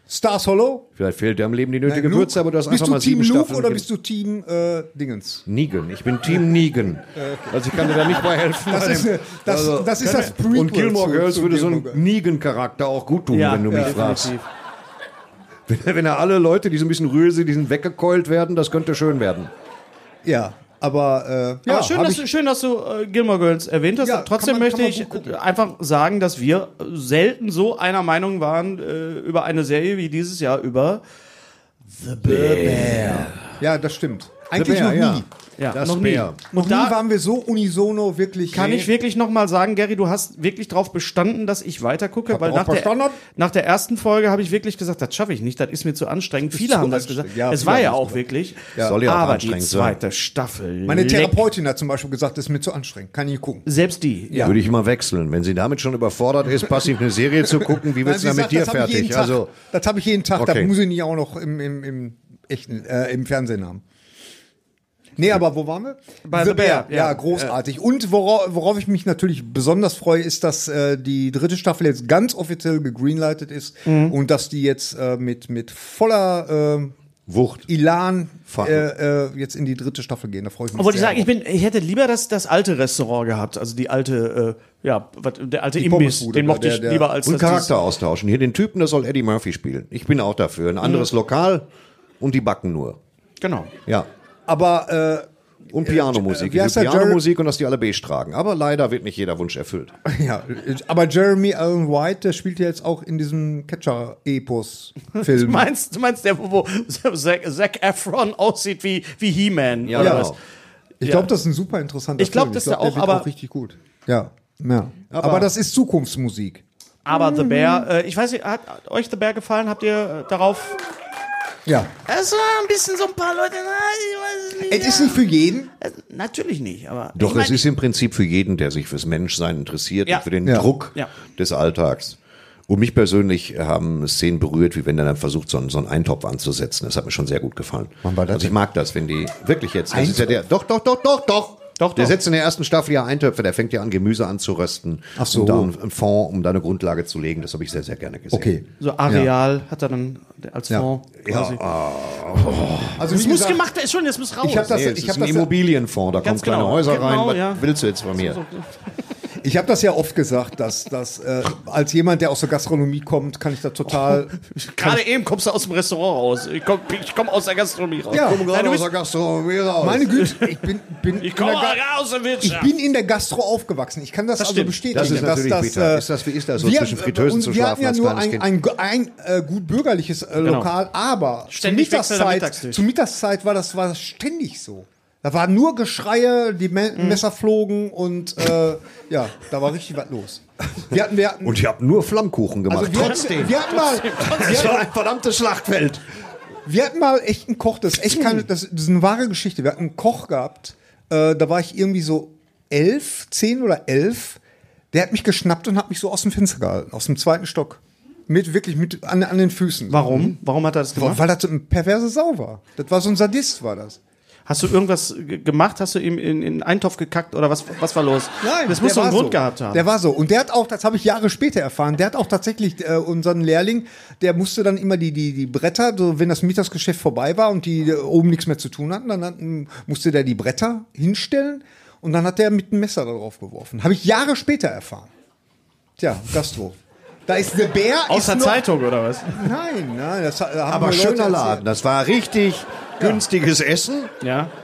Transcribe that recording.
Stars Hollow? Vielleicht fehlt dir am Leben die nötige Luke? Würze, aber du hast bist einfach du mal Team sieben Luke Staffeln oder ge- bist du Team äh, Dingens? Negan. Ich bin Team Negan. Also ich kann dir da nicht bei helfen. Das bei ist dem- Also eine- das- das ist das Prequel Und Gilmore zu- Girls zu würde so Gilmore einen Negan-Charakter auch gut tun, wenn du mich fragst. definitiv. Ne, Wenn, wenn er alle Leute, die so ein bisschen rühl sind, die sind weggekeult werden, das könnte schön werden. Ja, aber äh, Ja, ja, schön, hab dass, ich, du- schön, dass du äh, Gilmore Girls erwähnt hast. Ja, Trotzdem kann man- möchte kann man ich gut gucken. äh, einfach sagen, dass wir selten so einer Meinung waren äh, über eine Serie wie dieses Jahr über. ja, das stimmt. Eigentlich Bär, noch nie. ja. Ja, Das noch nie. Bär. Noch Und nie da waren wir so unisono wirklich. kann ich wirklich nochmal sagen, Gary, du hast wirklich drauf bestanden, dass ich weitergucke, weil drauf nach der, bestanden. nach der ersten Folge habe ich wirklich gesagt, das schaffe ich nicht, das ist mir zu anstrengend. Viele zu haben das anstrengend. gesagt. Ja, es viele war ja haben das auch wirklich. Soll ja auch Aber die anstrengend sein. zweite Staffel. Meine leck. Therapeutin hat zum Beispiel gesagt, das ist mir zu anstrengend. Kann ich nicht gucken. Selbst die. Ja. Würde ich immer wechseln. Wenn sie damit schon überfordert ist, passiv eine Serie zu gucken, wie Nein, wird's sie dann mit sagt, dir das hab ich jeden fertig? Tag. Also, das habe ich jeden Tag. Da Okay. muss ich nicht auch noch im, im, im echten äh, im Fernsehen haben. Nee, aber wo waren wir? Bei The Bear, Ja, ja. großartig. Und worauf, worauf ich mich natürlich besonders freue, ist, dass äh, die dritte Staffel jetzt ganz offiziell gegreenlightet ist Mhm. und dass die jetzt äh, mit, mit voller äh, Wucht. Elan Fuck. äh, äh, jetzt in die dritte Staffel gehen. Da freue ich mich Obwohl ich sehr sagen, ich, drauf. bin, ich hätte lieber das, das alte Restaurant gehabt, also die alte, äh, ja, was- der alte Imbiss, Pommesbude, den mochte der- ich der- lieber als Und das- dieses- Charakter austauschen. Hier den Typen, das soll Eddie Murphy spielen. Ich bin auch dafür. Ein anderes Mhm. Lokal und die backen nur. Genau. Ja. aber äh, Und Pianomusik. äh, wie heißt Diese der Jared- Pianomusik und dass die alle beige tragen. Aber leider wird nicht jeder Wunsch erfüllt. Ja, aber Jeremy Allen White, der spielt ja jetzt auch in diesem Catcher-Epos-Film. Meinst du meinst der, wo, wo Zac, Zac Efron aussieht wie, wie He-Man? Ja, oder genau. was? ich ja. glaube, das ist ein super interessanter Ich glaub, Film. dass der auch, wird aber- richtig gut. Ja, ja. Aber, das ist Zukunftsmusik. Aber The Bear, äh, ich weiß nicht, hat, hat euch The Bear gefallen? Habt ihr äh, darauf. Ja. Es war ein bisschen so ein paar Leute, na, ich weiß es Es nicht. ist nicht für jeden. Natürlich nicht, aber. Doch, ich mein, es ist im Prinzip für jeden, der sich fürs Menschsein interessiert Ja. und für den Ja. Druck Ja. des Alltags. Und mich persönlich haben Szenen berührt, wie wenn er dann versucht, so einen, so einen Eintopf anzusetzen. Das hat mir schon sehr gut gefallen. Wann war das also ich denn? mag das, wenn die wirklich jetzt. Das ist ja der, doch, doch, doch, doch, doch. Doch, der doch. setzt in der ersten Staffel ja Eintöpfe, der fängt ja an, Gemüse anzurösten. Ach so. Und dann einen Fond, um da eine Grundlage zu legen. Das habe ich sehr, sehr gerne gesehen. Okay. So Areal hat er dann als Ja. Fonds. Ja, quasi. Also Es wie muss gesagt, gemacht werden, schon, es muss raus. Ich hab das- nee, es ich ist hab ein das- Immobilienfonds, da kommen Ganz kleine genau, Häuser genau, rein. Was ja. Also willst du jetzt von mir? Ich habe das ja oft gesagt, dass, dass äh, als jemand, der aus der Gastronomie kommt, kann ich da total. Gerade eben kommst du aus dem Restaurant raus. Ich komme ich komm aus der Gastronomie raus. Ja. Nein, du bist- der Gastronomie raus. Meine Güte, ich bin, bin ich in komme der Ga- aus der Ich Wirtschaft. bin in der Gastro aufgewachsen. Ich kann das, also stimmt. bestätigen. Das ist dass äh, natürlich bitter. Ist das- wie ist das, so wir- zwischen Fritteusen und zu wir hatten schlafen als ja nur kleines ein, ein, ein, äh, gut bürgerliches äh, Lokal, aber zur Ständig wechselnder Mittagszeit, Mittagstisch. zur Mittagszeit war das war das ständig so. Da waren nur Geschreie, die Me Messer flogen und äh, ja, da war richtig was los. Wir hatten, wir hatten, Und ich habe nur Flammkuchen gemacht. also wir hatten, wir hatten mal, Es war ein verdammtes Schlachtfeld. wir hatten mal echt einen Koch, das ist echt keine, das ist eine wahre Geschichte. Wir hatten einen Koch gehabt, äh, da war ich irgendwie so elf, zehn oder elf. Der hat mich geschnappt und hat mich so aus dem Fenster gehalten, aus dem zweiten Stock. Mit wirklich mit an, an den Füßen. Warum? Warum hat er das gemacht? Weil das so eine perverse Sau war. Das war so ein Sadist, war das. Hast du irgendwas ge- gemacht? Hast du ihm in, in einen Eintopf gekackt oder was, was war los? das muss der doch einen war Grund so. gehabt haben. Der war so. Und der hat auch, das habe ich Jahre später erfahren, der hat auch tatsächlich äh, unseren Lehrling, der musste dann immer die, die, die Bretter, so wenn das Mittagsgeschäft vorbei war und die äh, oben nichts mehr zu tun hatten, dann hatten, musste der die Bretter hinstellen und dann hat der mit einem Messer da drauf geworfen. Habe ich Jahre später erfahren. Tja, Gastro. Da ist der Bär. Aus ist der noch- Zeitung oder was? Nein, nein. Das, ha- haben Aber mir Leute schöner erzählt. Laden. Das war richtig günstiges Essen. Ja.